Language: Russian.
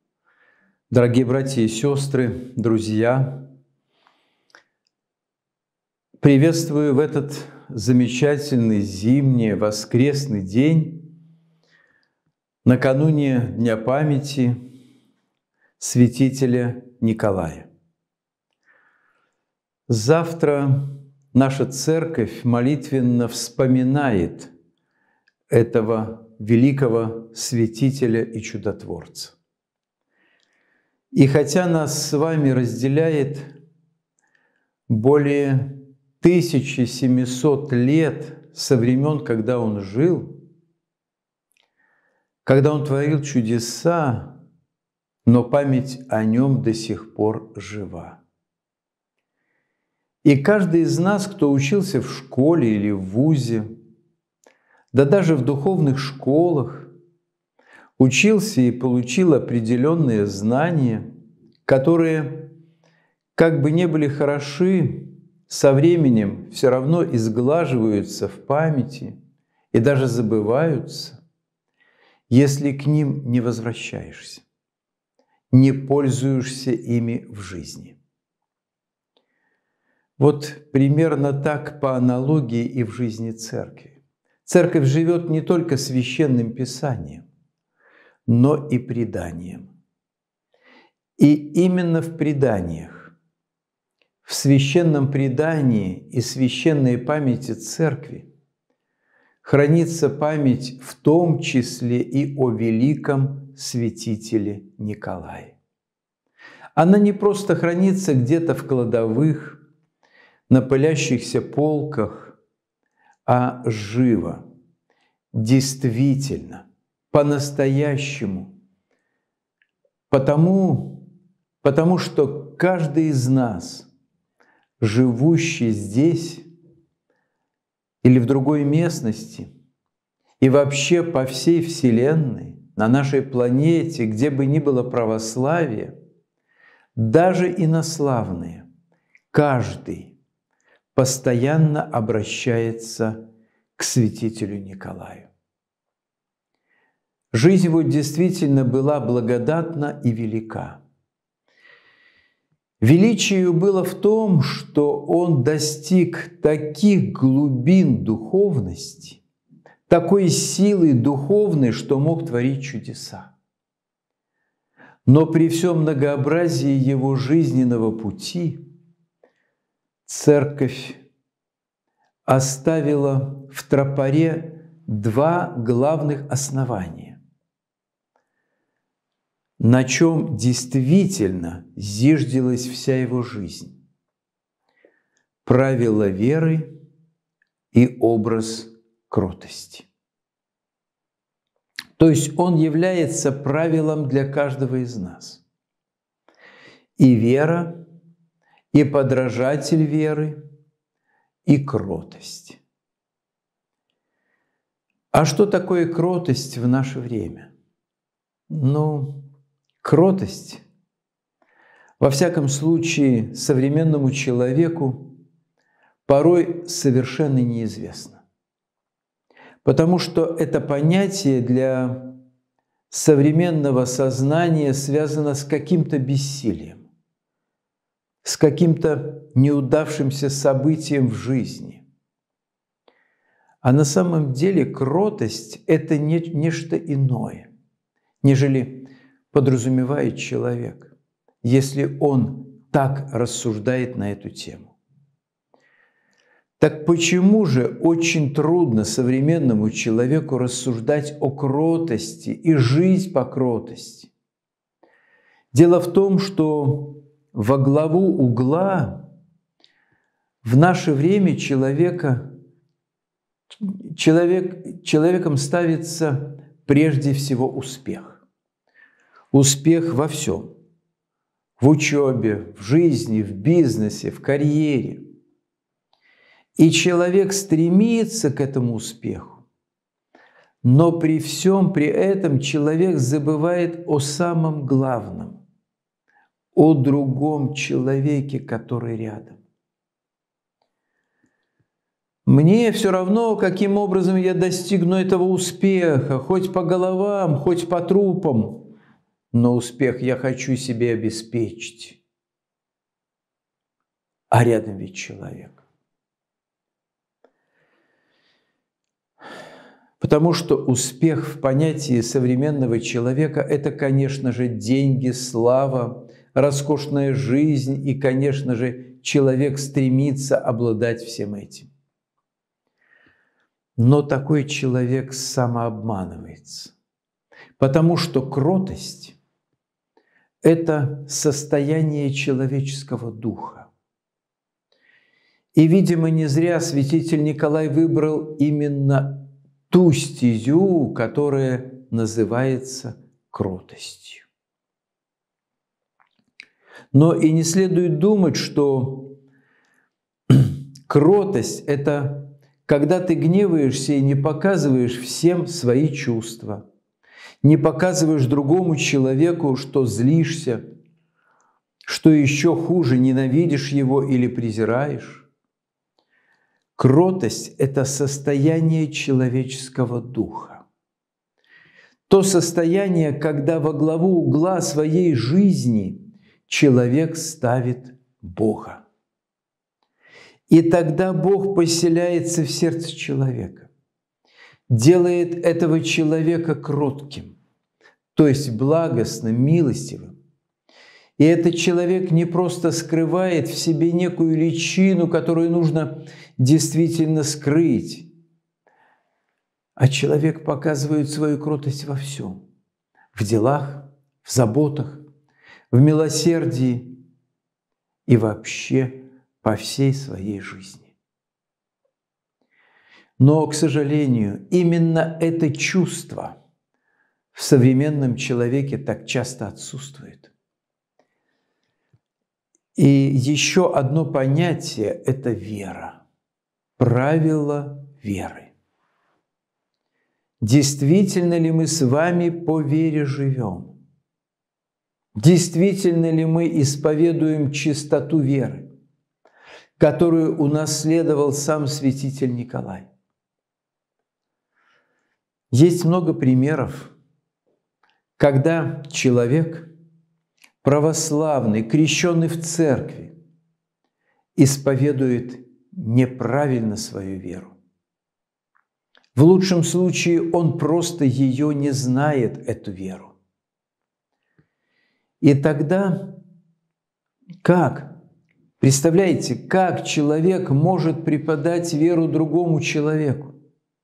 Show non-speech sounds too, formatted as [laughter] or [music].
дорогие братья и сестры, друзья. Приветствую в этот замечательный зимний воскресный день, накануне Дня памяти святителя Николая. Завтра наша церковь молитвенно вспоминает этого великого святителя и чудотворца. И хотя нас с вами разделяет более 1700 лет со времен, когда он жил, когда он творил чудеса, но память о нем до сих пор жива. И каждый из нас, кто учился в школе или в ВУЗе, да даже в духовных школах, учился и получил определенные знания, которые, как бы не были хороши, со временем все равно изглаживаются в памяти и даже забываются, если к ним не возвращаешься, не пользуешься ими в жизни. Вот примерно так по аналогии и в жизни церкви. Церковь живет не только священным писанием, но и преданием. И именно в преданиях, в священном предании и священной памяти церкви хранится память в том числе и о великом святителе Николае. Она не просто хранится где-то в кладовых, на пылящихся полках, а живо, действительно, по-настоящему. Потому, потому что каждый из нас, живущий здесь или в другой местности, и вообще по всей Вселенной, на нашей планете, где бы ни было православие, даже инославные, каждый постоянно обращается к святителю Николаю. Жизнь его действительно была благодатна и велика. Величие было в том, что он достиг таких глубин духовности, такой силы духовной, что мог творить чудеса. Но при всем многообразии его жизненного пути – церковь оставила в тропоре два главных основания, на чем действительно зиждилась вся его жизнь. Правило веры и образ кротости. То есть он является правилом для каждого из нас. И вера – и подражатель веры, и кротость. А что такое кротость в наше время? Ну, кротость, во всяком случае, современному человеку порой совершенно неизвестно. Потому что это понятие для современного сознания связано с каким-то бессилием с каким-то неудавшимся событием в жизни. А на самом деле кротость – это не, нечто иное, нежели подразумевает человек, если он так рассуждает на эту тему. Так почему же очень трудно современному человеку рассуждать о кротости и жить по кротости? Дело в том, что во главу угла в наше время человека, человек, человеком ставится прежде всего успех. Успех во всем. В учебе, в жизни, в бизнесе, в карьере. И человек стремится к этому успеху. Но при всем при этом человек забывает о самом главном о другом человеке, который рядом. Мне все равно, каким образом я достигну этого успеха, хоть по головам, хоть по трупам, но успех я хочу себе обеспечить. А рядом ведь человек. Потому что успех в понятии современного человека – это, конечно же, деньги, слава, роскошная жизнь и, конечно же, человек стремится обладать всем этим. Но такой человек самообманывается, потому что кротость – это состояние человеческого духа. И, видимо, не зря святитель Николай выбрал именно ту стезю, которая называется кротостью. Но и не следует думать, что [clears throat] кротость – это когда ты гневаешься и не показываешь всем свои чувства, не показываешь другому человеку, что злишься, что еще хуже, ненавидишь его или презираешь. Кротость – это состояние человеческого духа. То состояние, когда во главу угла своей жизни человек ставит Бога. И тогда Бог поселяется в сердце человека, делает этого человека кротким, то есть благостным, милостивым, и этот человек не просто скрывает в себе некую личину, которую нужно действительно скрыть, а человек показывает свою кротость во всем. В делах, в заботах, в милосердии и вообще по всей своей жизни. Но, к сожалению, именно это чувство в современном человеке так часто отсутствует. И еще одно понятие – это вера, правило веры. Действительно ли мы с вами по вере живем? Действительно ли мы исповедуем чистоту веры, которую унаследовал сам святитель Николай? Есть много примеров, когда человек – православный, крещенный в церкви, исповедует неправильно свою веру. В лучшем случае он просто ее не знает, эту веру. И тогда как? Представляете, как человек может преподать веру другому человеку,